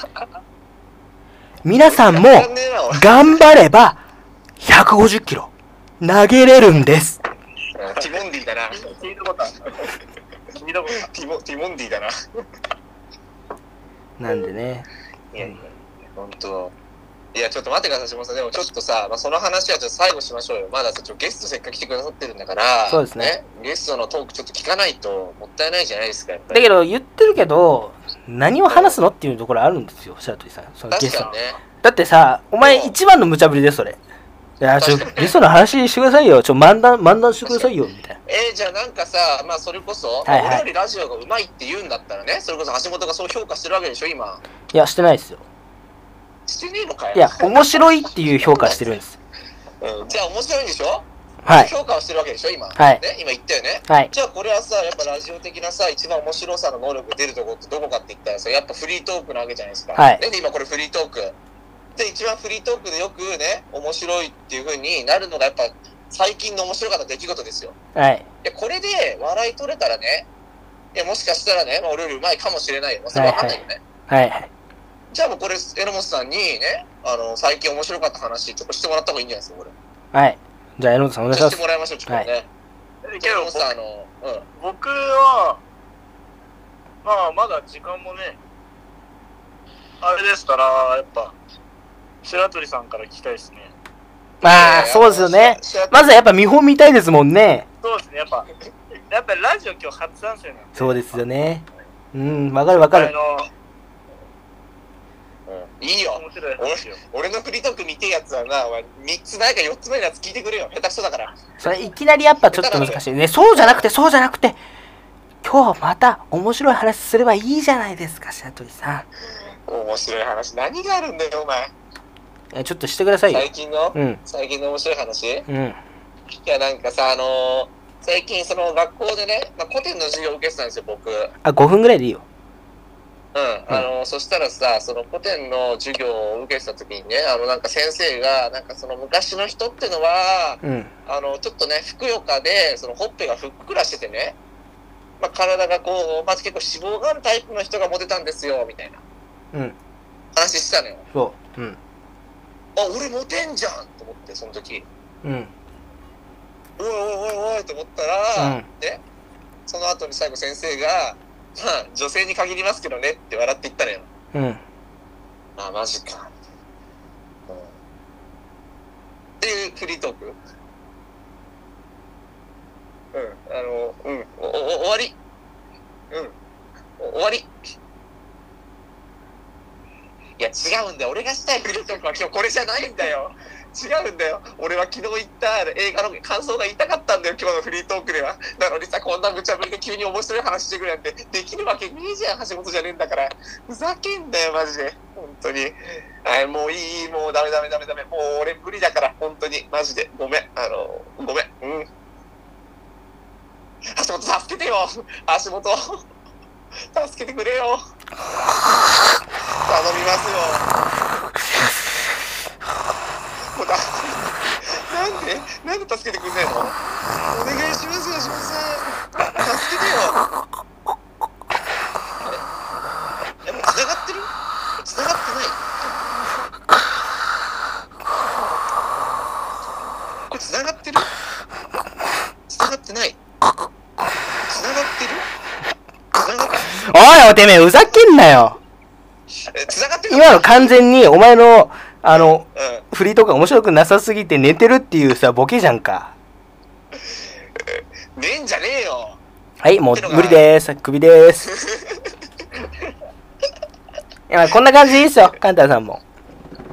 皆さんもやらねえな俺頑張れば150キロ投げれるんです。ティモンディだな。聞いたことある。聞いたことある。ティモ、ティモンディだな。いなんでね。やいや、本当。いや、ちょっと待ってください、橋本さん。でもちょっとさ、まあ、その話はちょっと最後しましょうよ。まださ、ちょっとゲストせっかく来てくださってるんだから、そうですねゲストのトークちょっと聞かないともったいないじゃないですか、やっぱだり。けど言ってるけど、何を話すのっていうところあるんですよ、白鳥さん。そのゲ確ストかのに。ね。だってさ、お前一番の無茶ぶりです、それ。いや、ちょ、ゲストの話してくださいよ。ちょ、漫談、漫談してくださいよ、みたいな。えー、じゃあなんかさ、まあそれこそ、はいはい俺よりラジオがうまいって言うんだったらね、それこそ橋本がそう評価してるわけでしょ、今。いや、してないですよ。してねえのかよ。いや、面白いっていう評価してるんです。うんじゃあ面白いんでしょ、はい。評価をしてるわけでしょ、今。はいね、今言ったよね。はい。じゃあこれはさ、やっぱラジオ的なさ、一番面白さの能力が出るとこってどこかって言ったらさ、やっぱフリートークなわけじゃないですか。はいね、で今これフリートーク。で、一番フリートークでよくね、面白いっていう風になるのがやっぱ最近の面白かった出来事ですよ。はい。いや、これで笑い取れたらね、いや、もしかしたらね、まあ、俺よりうまいかもしれないよ。まあそれはわかんないよね。はい。はい。じゃあもうこれ、榎本さんにね、あの、最近面白かった話、ちょっとしてもらった方がいいんじゃないですか、これ。はい。じゃあ、榎本さんお願いちしょまっとしてす。もらいましょう、ちょっとね。け榎ど本さん、あの、うん。僕僕は、まあ、まだ時間もね、あれですから、やっぱ、白鳥さんから聞きたいですね。まあ、そうですよね。。まずはやっぱ見本見たいですもんね。そうですね、やっぱ、やっぱりラジオ今日初参戦なんで。そうですよね。ね。うん、わかるわかある。の、うんいいよ。面白い話を。俺のフリートーク見てえやつはな、お前3つないか4つ目のやつ聞いてくれよ。下手くそだから。それいきなりやっぱちょっと難しいね。そうじゃなくて、そうじゃなくて、今日また面白い話すればいいじゃないですか、白鳥さん。面白い話。何があるんだよ、お前。えちょっとしてくださいよ。最近の、うん、最近の面白い話いうん、や、なんかさ、あのー最近その学校でね、まあ、古典の授業を受けてたんですよ、僕。うん。あ、5分ぐらいでいいよ。あのーそしたらさ、その古典の授業を受けてた時にね、あの、なんか先生が、なんかその昔の人ってのは、うん、あの、ちょっとね、ふくよかで、そのほっぺがふっくらしててね、まあ、体がこう、まず結構脂肪があるタイプの人がモテたんですよ、みたいなうん、話してたのよ。そう、うん、あ、俺モテんじゃんと思って、その時。うん、うん、おいおいおいおいと思ったら、ね、その後に最後先生が、まあ、女性に限りますけどねって笑って言ったのよ。うん。あ、マジか。うんっていうフリートーク。うん、あの、うん、お、お、終わり。うん、お終わり。いや、違うんだよ。俺がしたいフリートークは今日これじゃないんだよ。違うんだよ。俺は昨日言った映画の感想が言いたかったんだよ、今日のフリートークでは。なのにさ、こんな無茶ぶりで急に面白い話してくるなんて、できるわけねえじゃん、橋本じゃねえんだから。ふざけんなよ、マジで。本当に。はい、もういい、もうダメダメダメダメ。もう俺無理だから、本当に。マジで。ごめん。あの、ごめん。うん。橋本、助けてよ。橋本。助けてくれよ。頼みますよ。もうだなんでなんで助けてくんないのお願いしますよ、橋本さん。助けてよ。え、もう繋がってる繋がってないこれ繋がってる繋がってない繋がってる繋がっておいおてめえ、ふざけんなよえ繋がってる今の完全にお前の、あの、うん。フリートークが面白くなさすぎて寝てるっていうさ、ボケじゃんか。ねえんじゃねえよはい、もう無理です。クビです。やまあこんな感じでいいですよ、カンタさんも。